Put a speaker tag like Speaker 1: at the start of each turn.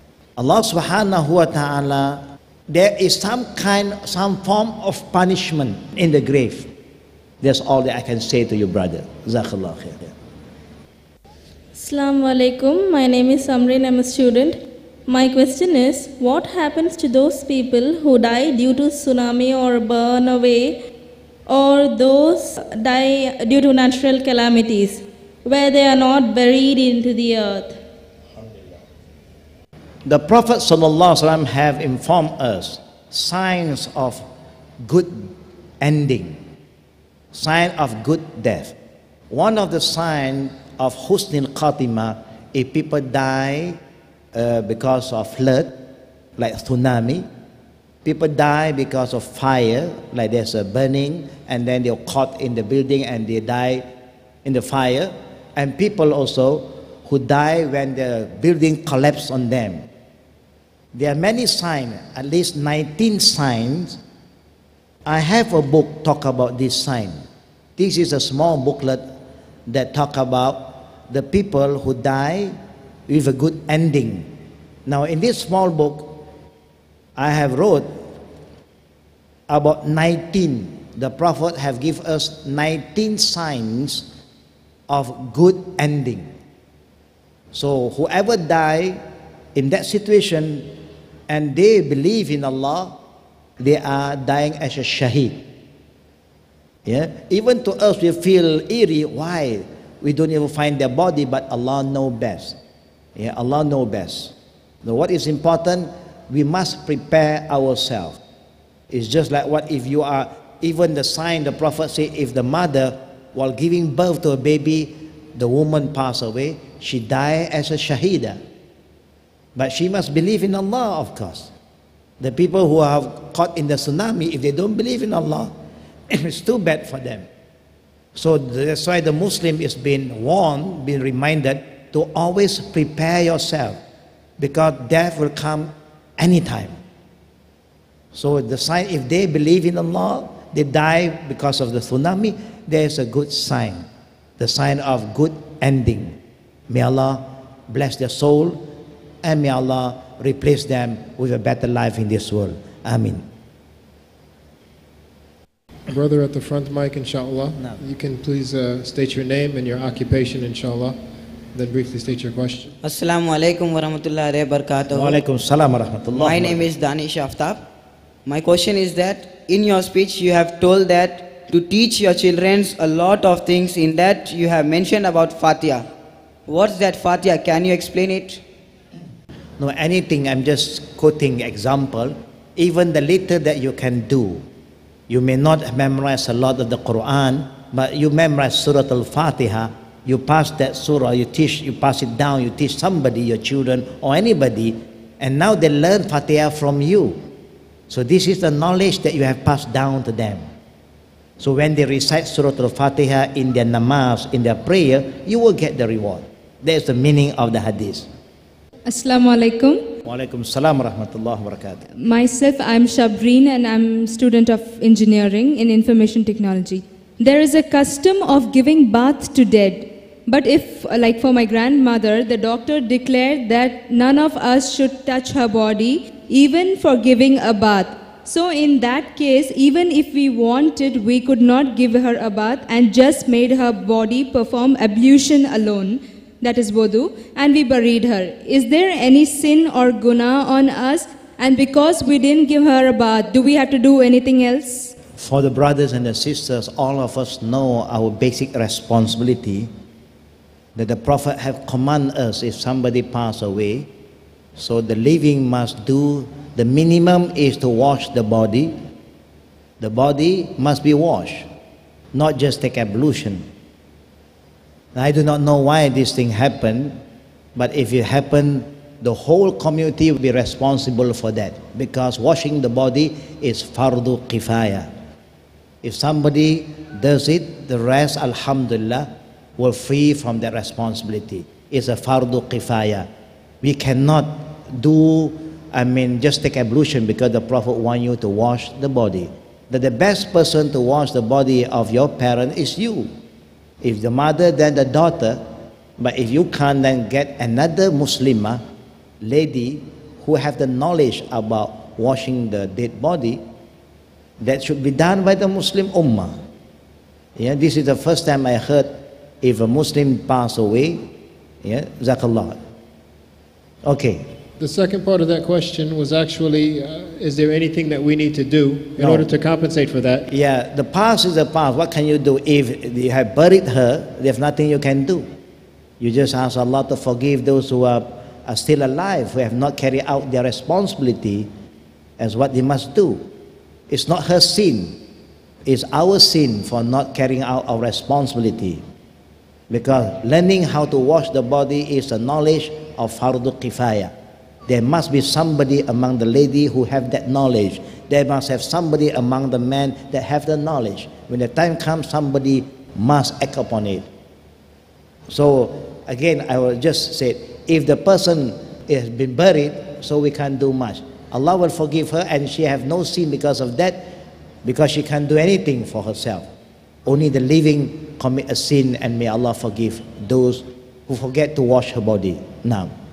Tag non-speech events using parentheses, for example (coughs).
Speaker 1: Allah subhanahu wa ta'ala, there is some kind, some form of punishment in the grave. That's all that I can say to you, brother. Jazakallah.
Speaker 2: Assalamu alaikum. My name is Samrin. I'm a student. My question is what happens to those people who die due to tsunami or burn away or those die due to natural calamities where they are not buried into the earth?
Speaker 1: The Prophet have informed us signs of good ending, sign of good death. One of the signs of husnul khatima, if people die uh, because of flood, like tsunami, people die because of fire, like there's a burning, and then they're caught in the building and they die in the fire, and people also who die when the building collapses on them. There are many signs, at least 19 signs. I have a book talk about this sign. This is a small booklet that talk about the people who die with a good ending. Now, in this small book, I have wrote about 19. The Prophet have give us 19 signs of good ending. So whoever die in that situation and they believe in Allah, they are dying as a shaheed. Yeah? Even to us, we feel eerie. Why? We don't even find their body, but Allah know best. Yeah, Allah know best. Now, what is important? We must prepare ourselves. It's just like what if you are, even the sign the Prophet said, if the mother, while giving birth to a baby, the woman pass away, she die as a shahida. But she must believe in Allah, of course. The people who are caught in the tsunami, if they don't believe in Allah, (coughs) it's too bad for them. So that's why the Muslim is being warned, being reminded to always prepare yourself because death will come anytime. So the sign, if they believe in Allah, they die because of the tsunami, there's a good sign. The sign of good ending. May Allah bless their soul and may Allah replace them with a better life in this world. Amin.
Speaker 3: Brother at the front mic, inshallah. You can please uh, state your name and your occupation, inshallah. Then briefly state your question.
Speaker 4: Assalamu alaikum wa rahmatullahi wa barakatuh.
Speaker 1: Wa alaikum salam wa rahmatullah.
Speaker 4: My name is Danish Aftab. My question is that in your speech you have told that to teach your children a lot of things in that you have mentioned about Fatiha. What's that Fatiha? Can you explain it?
Speaker 1: no anything, I'm just quoting example. Even the little that you can do, you may not memorize a lot of the Quran, but you memorize Surah Al-Fatiha, you pass that surah, you teach, you pass it down, you teach somebody, your children or anybody, and now they learn Fatiha from you. So this is the knowledge that you have passed down to them. So when they recite Surah Al-Fatiha in their namaz, in their prayer, you will get the reward. That's the meaning of the hadith.
Speaker 5: Assalamu alaikum.
Speaker 1: Wa alaikum salam wa rahmatullahi wa barakatuh.
Speaker 5: Myself, I'm Shabreen and I'm student of engineering in information technology. There is a custom of giving bath to dead. But if, uh, like for my grandmother, the doctor declared that none of us should touch her body, even for giving a bath. So, in that case, even if we wanted, we could not give her a bath and just made her body perform ablution alone, that is wudu, and we buried her. Is there any sin or guna on us? And because we didn't give her a bath, do we have to do anything else?
Speaker 1: For the brothers and the sisters, all of us know our basic responsibility that the Prophet have commanded us if somebody pass away, so the living must do, the minimum is to wash the body. The body must be washed, not just take ablution. I do not know why this thing happened, but if it happened, the whole community will be responsible for that because washing the body is fardu kifaya. If somebody does it, the rest, alhamdulillah, will free from that responsibility. It's a fardu kifaya. We cannot do, I mean, just take ablution because the Prophet want you to wash the body. That the best person to wash the body of your parent is you. If the mother, then the daughter. But if you can't, then get another Muslimah lady who have the knowledge about washing the dead body. That should be done by the Muslim Ummah. Yeah, this is the first time I heard if a Muslim pass away, yeah, zakallah. Okay.
Speaker 3: The second part of that question was actually, uh, is there anything that we need to do in
Speaker 1: No.
Speaker 3: order to compensate for that?
Speaker 1: Yeah, the past is the past. What can you do? If you have buried her, there's nothing you can do. You just ask Allah to forgive those who are, are still alive, who have not carried out their responsibility as what they must do. It's not her sin, it's our sin for not carrying out our responsibility. Because learning how to wash the body is a knowledge of fardu kifaya. There must be somebody among the lady who have that knowledge. There must have somebody among the men that have the knowledge. When the time comes, somebody must act upon it. So again, I will just say, if the person has been buried, so we can't do much. Allah will forgive her, and she have no sin because of that, because she can't do anything for herself. Only the living commit a sin, and may Allah forgive those who forget to wash her body. Now.